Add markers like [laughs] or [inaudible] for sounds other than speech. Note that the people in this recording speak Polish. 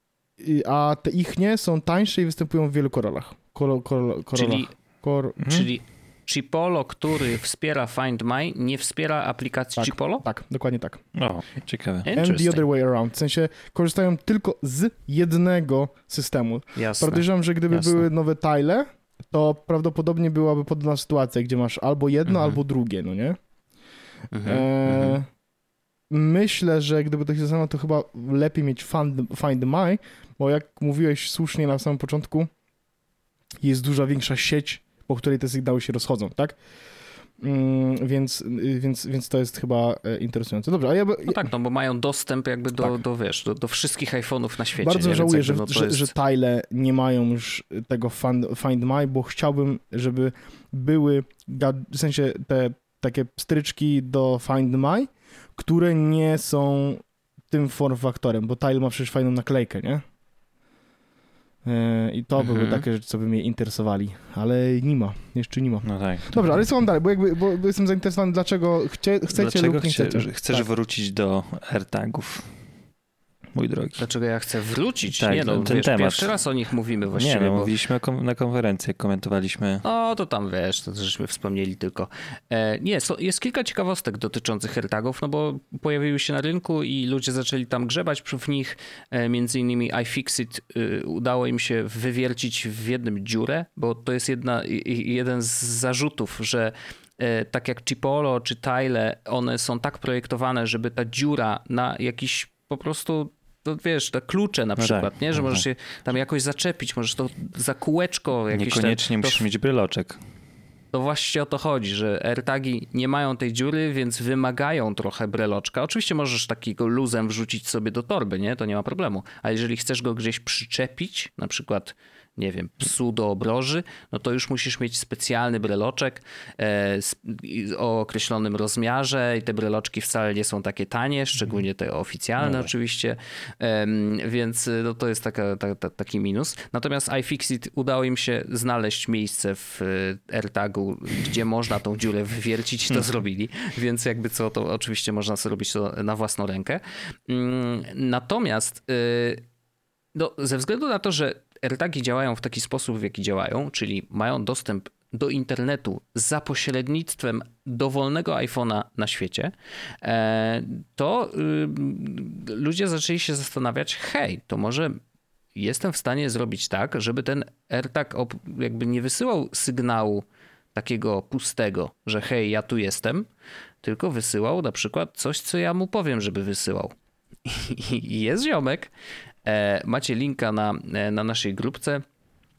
I- a te ich nie są tańsze i występują w wielu kolorach. Kolo, kolorach. Czyli, Kor... Mhm. czyli Chipolo, który wspiera Find My, nie wspiera aplikacji Tak. Chipolo? Tak, dokładnie tak. O, ciekawe. And the other way around. W sensie korzystają tylko z jednego systemu. Jasne. Podejrzewam, że gdyby Jasne. były nowe tile, to prawdopodobnie byłaby podobna sytuacja, gdzie masz albo jedno, Mhm. albo drugie, no nie? Mhm, E, mhm. Myślę, że gdyby to się stało, to chyba lepiej mieć find, find My, bo jak mówiłeś słusznie na samym początku, jest duża większa sieć, po której te sygnały się rozchodzą, tak? Mm, więc, więc, więc to jest chyba e, interesujące. Dobrze, a ja, by- No tak, no bo mają dostęp jakby do, Tak. do wiesz, do, do wszystkich iPhone'ów na świecie. Bardzo nie? żałuję, Więc że, no, że, jest... że tile nie mają już tego find, My, bo chciałbym, żeby były w sensie te takie stryczki do Find My, które nie są tym form faktorem, bo Tile ma przecież fajną naklejkę, nie? E, I to były Mhm. takie rzeczy, co by mnie interesowali, ale nie ma, jeszcze nie ma. No tak. Dobrze, ale słucham dalej, bo, jakby, bo bo jestem zainteresowany, dlaczego chcie, chcecie Dlaczego lub nie chcecie. chcesz Tak. wrócić do AirTagów? Mój drogi. Dlaczego ja chcę wrócić? Tak, nie no, ten wiesz, temat. pierwszy raz o nich mówimy właściwie. Nie, no, bo... mówiliśmy kom- na konferencji, komentowaliśmy. No to tam wiesz, to żeśmy wspomnieli tylko. E, nie, so, jest kilka ciekawostek dotyczących AirTagów, no bo pojawiły się na rynku i ludzie zaczęli tam grzebać w nich. E, między innymi iFixit y, udało im się wywiercić w jednym dziurę, bo to jest jedna, jeden z zarzutów, że e, tak jak Chipolo czy Tile, one są tak projektowane, żeby ta dziura na jakiś po prostu to wiesz, te klucze na No przykład, tak. nie? Że Mhm. możesz się tam jakoś zaczepić, możesz to za kółeczko jakieś Niekoniecznie to musisz mieć bryloczek. to właśnie o to chodzi, że AirTagi nie mają tej dziury, więc wymagają trochę breloczka. Oczywiście możesz takiego luzem wrzucić sobie do torby, nie? To nie ma problemu. A jeżeli chcesz go gdzieś przyczepić, na przykład, nie wiem, psu do obroży, no to już musisz mieć specjalny breloczek e, o określonym rozmiarze i te breloczki wcale nie są takie tanie, szczególnie te oficjalne No oczywiście, więc y, no, to jest taka, ta, ta, taki minus. Natomiast iFixit udało im się znaleźć miejsce w AirTagu, gdzie można tą dziurę wywiercić, to zrobili, więc jakby co, to oczywiście można sobie robić to na własną rękę. Mm, Natomiast no, ze względu na to, że AirTagi działają w taki sposób, w jaki działają, czyli mają dostęp do internetu za pośrednictwem dowolnego iPhone'a na świecie, e, to y, ludzie zaczęli się zastanawiać, hej, to może jestem w stanie zrobić tak, żeby ten AirTag jakby nie wysyłał sygnału takiego pustego, że hej, ja tu jestem, tylko wysyłał na przykład coś, co ja mu powiem, żeby wysyłał. [laughs] I jest ziomek, macie linka na, e, na naszej grupce,